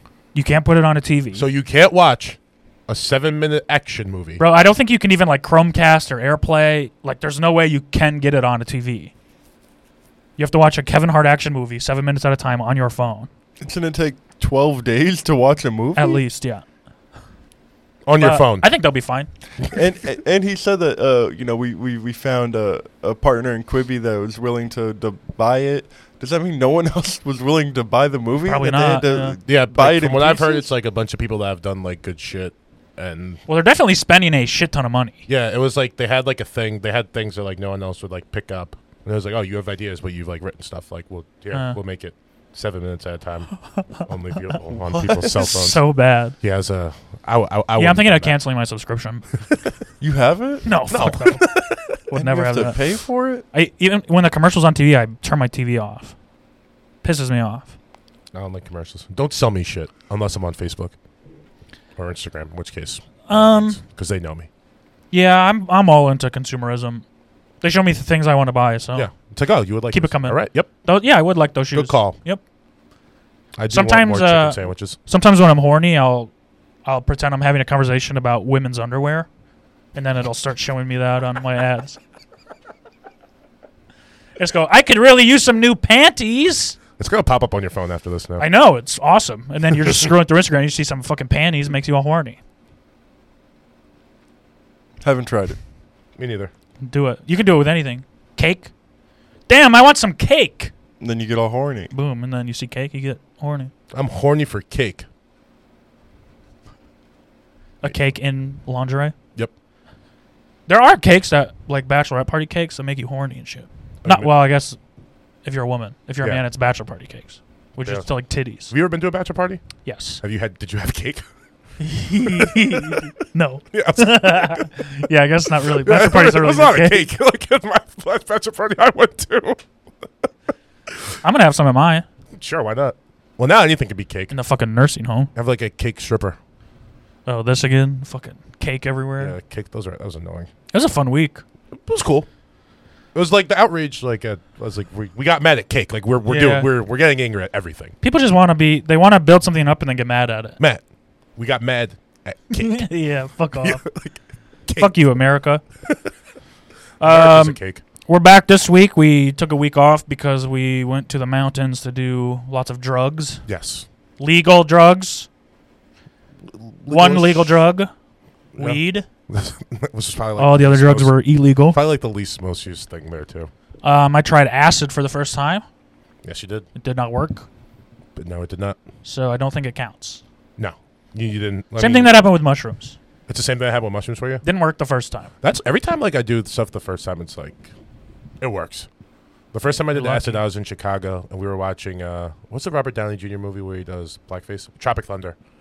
You can't put it on a TV. So you can't watch a seven minute action movie. Bro, I don't think you can even like Chromecast or AirPlay. Like, there's no way you can get it on a TV. You have to watch a Kevin Hart action movie seven minutes at a time on your phone, It's gonna take twelve days to watch a movie. at least. Yeah, on your Uh, phone. I think they'll be fine. and and he said that uh, you know we, we, we found a, a partner in Quibi that was willing to, to buy it. Does that mean no one else was willing to buy the movie? Probably That they had not, to- yeah, buy like, it from in what I've heard, pieces? it's like a bunch of people that have done like good shit, and Well, they're definitely spending a shit ton of money. yeah, it was like they had like a thing. They had things that like no one else would like pick up, and it was like, oh, you have ideas, but you've like written stuff. Like, we'll here, Uh. we'll make it seven minutes at a time, only viewable on people's cell phones. So bad. he has a. I, w- I, w- I yeah, I'm wouldn't thinking do of that. canceling my subscription. You have it? No, fuck no. Would And never you have have to that. pay for it. I even when the commercials on TV, I turn my TV off. Pisses me off. I don't like commercials. Don't sell me shit unless I'm on Facebook or Instagram. In which case, Um. because they know me. Yeah, I'm I'm all into consumerism. They show me the things I want to buy, so Yeah, it's like oh, you would like Keep it this. coming. All right, yep, Tho- yeah, I would like those shoes. good call. Yep. I do Sometimes, want more chicken uh, sandwiches. sometimes when I'm horny, I'll I'll pretend I'm having a conversation about women's underwear, and then it'll start showing me that on my ads. Just go. I could really use some new panties. It's gonna pop up on your phone after this now. I know it's awesome. And then you're just scrolling through Instagram, and you see some fucking panties, it makes you all horny. Haven't tried it. Me neither. Do it. You can do it with anything. Cake. Damn, I want some cake. And then you get all horny. Boom, and then you see cake, you get horny. I'm horny for cake. A cake in lingerie. Yep. There are cakes that like bachelorette party cakes that make you horny and shit. I Not mean- well, I guess if you're a woman. If you're a Yeah. man, it's bachelor party cakes, which Yeah. is to like titties. Have you ever been to a bachelor party? Yes. Have you had? Did you have cake? no. yeah, I was- Yeah, I guess not really. Bachelor parties are really It was good not a cake. cake. like at my last bachelor party I went to. I'm gonna have some of mine Sure, why not? Well, now anything could be cake. in the fucking nursing home. Have like a cake stripper. Oh, this again? Fucking cake everywhere. Yeah, cake. Those are that was annoying. It was a fun week. It was cool. It was like the outrage. Like uh, I was like, we, we got mad at cake. Like we're we're Yeah. doing we're we're getting angry at everything. People just want to be. They want to build something up and then get mad at it. Matt, we got mad at cake. yeah, fuck off. Cake. Fuck you, America. America's a um, cake. we're back this week. We took a week off because we went to the mountains to do lots of drugs, Yes. legal drugs. One Legalish- legal drug, Yeah. weed. Which is probably like All the other least drugs most- were illegal. probably like the least most used thing there too. Um, I tried acid for the first time. Yes, you did, It did not work, but no, it did not. so I don't think it counts. No, you, you didn't. I Same mean, thing that happened with mushrooms. it's the same thing I had with mushrooms for you. Didn't work the first time. That's every time like I do stuff the first time, it's like it works. The first time I did You're acid, I was in Chicago and we were watching uh what's the Robert Downey Jr. movie where he does blackface? Tropic Thunder.